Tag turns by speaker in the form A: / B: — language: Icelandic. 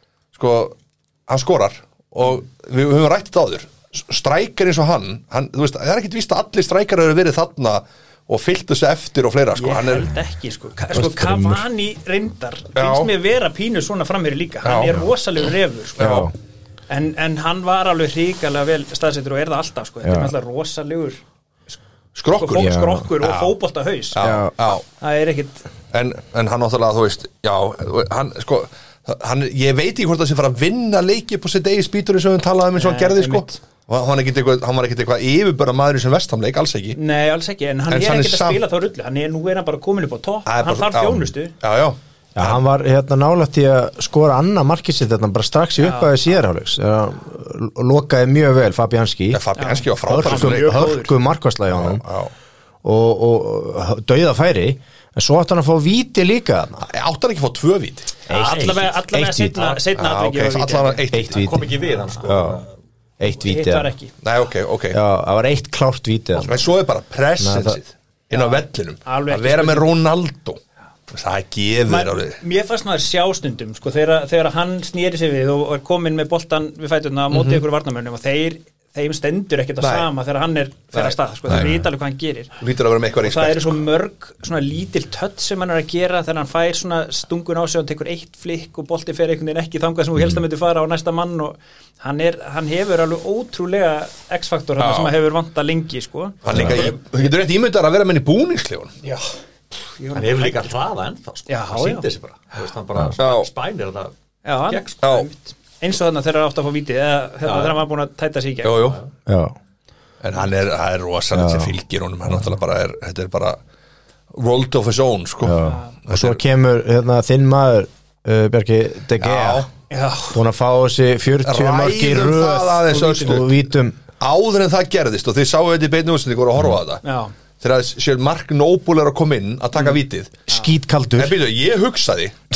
A: sko, hann skorar og við, við höfum rætt þetta áður strækar eins og hann, hann þú veist, það er ekkit víst að allir strækar eru verið þarna og fyllt þessu eftir og fleira sko,
B: ég
A: hann er,
B: held ekki sko, Ka sko
C: Östrumur.
B: Cavani reyndar finnst mér vera pínu svona framherri líka hann
A: Já.
B: er rosalegur refur sko.
C: Já.
B: en, en hann var alveg ríkalega vel staðsettur og er það alltaf sko.
C: Já.
B: þetta er náttúrulega rosalegur Sko,
A: skrokkur
C: Já.
B: fólkskrokkur og fótbolta haus
A: já, já.
B: það er ekkit
A: En, en hann náttúrulega, þú veist, já hann, sko, hann, ég veit ekki hvort það sé fara að vinna leiki på sitt eigi spýtur eins og við talaðum eins og hann
B: Nei,
A: gerði sko
B: einmitt.
A: og hann, er ekkit eitthvað, hann var ekkit eitthvað yfirbörða maður sem vestamleik, alls ekki
B: nei alls ekki en hann
A: En hann
B: er
A: er
B: ekkit að
A: samt-
B: spila þá rullu hann er nú er hann bara komin upp á topp
A: Það er bara-
B: hann þarf
A: já.
B: þjónustu
A: Já, já,
C: Já, hann var hérna nálægt í að skora annað markið sitt hérna bara strax í uppæðu síðarháleiks lokaði mjög vel Fabianski
A: Já, Fabianski var frábæra
C: hörkum, hörkum markværslega á hann
A: Já.
C: og, og dauða færi en svo átti hann að fá víti líka þarna.
A: Átt Eh, hann ekki að fá tvö víti?
B: allavega
C: eitt-
B: allavega
C: eitt víti.
B: setna setna
A: Ah, ok,
B: atvikið var
A: allan
B: víti.
A: eitt,
C: eitt víti,
D: kom ekki við hann sko
C: Já. eitt víti
B: hitt var
C: já,
B: ekki
A: Nei, ok, ok
C: það var eitt klárt víti þarna.
A: En svo er bara
C: Nei,
A: presensið inn á vellinum
B: Alveg
A: að
B: ekki
A: vera með Ronaldo það gefur
B: Man,
A: þér alveg
B: mér fannst maður sjá stundum sko, þegar, þegar hann snýri sig við og er komin með boltan við fætuna á móti ykkur varnamönnum og þeir, þeim stendur ekkert
A: Mhm.
B: að
A: Nei.
B: sama þegar hann er fyrir að stað, sko, þeir
A: Nei.
B: vita alveg hvað hann gerir
A: Þú lítur að vera með eitthvað
B: það
A: reyngspekt
B: eru
D: sko.
B: svo mörg svona lítil tött sem hann er að gera þegar hann fær svona stungun á sig og hann tekur eitt flikk og bolti fer einhvern veginn ekki þangað sem þú
D: Mm.
B: helst að myndi fara á næsta mann og hann, er, hann hefur alveg ótrúlega x-faktor þarna
A: Já.
B: sem hann hefur vanta lengi sko.
A: Hann líka, í- þú getur rétt ímyndar að vera með henni búningslegun
B: Já, Ég-
D: hann hefur líka hraða ennþá sko.
B: Já,
D: hann
B: já.
D: sýndi sig bara Þú veist, hann bara
A: Já.
D: spænir þetta
B: Já, hann,
D: gegn sko.
A: Já,
B: eins og þannig að þeirra átt að fá vítið eða hérna,
D: Já.
B: þegar hann var búin að tæta sig í gegn
A: jú, jú
C: já,
A: En hann er, það er rosalegt sem fylgir honum hann náttúrulega bara er, þetta er bara rolled of his own, sko
C: já.
A: Þetta
C: og svo
A: er-
C: kemur hérna, þinn maður uh, Bjarki De Gea
A: Já.
B: Já,
C: búin að fá þessi 40
A: Ræðum
C: mörg í
A: það aðeins
C: röð og-
A: örstutt.
C: og vítum
A: Áður en það gerðist og þið sáu þetta í beinu útsendingu og voru að horfa á þetta
B: já,
A: þegar sér Mark Noble er að koma inn að taka vítið
C: skítkaldur
A: En býtu, ég hugsaði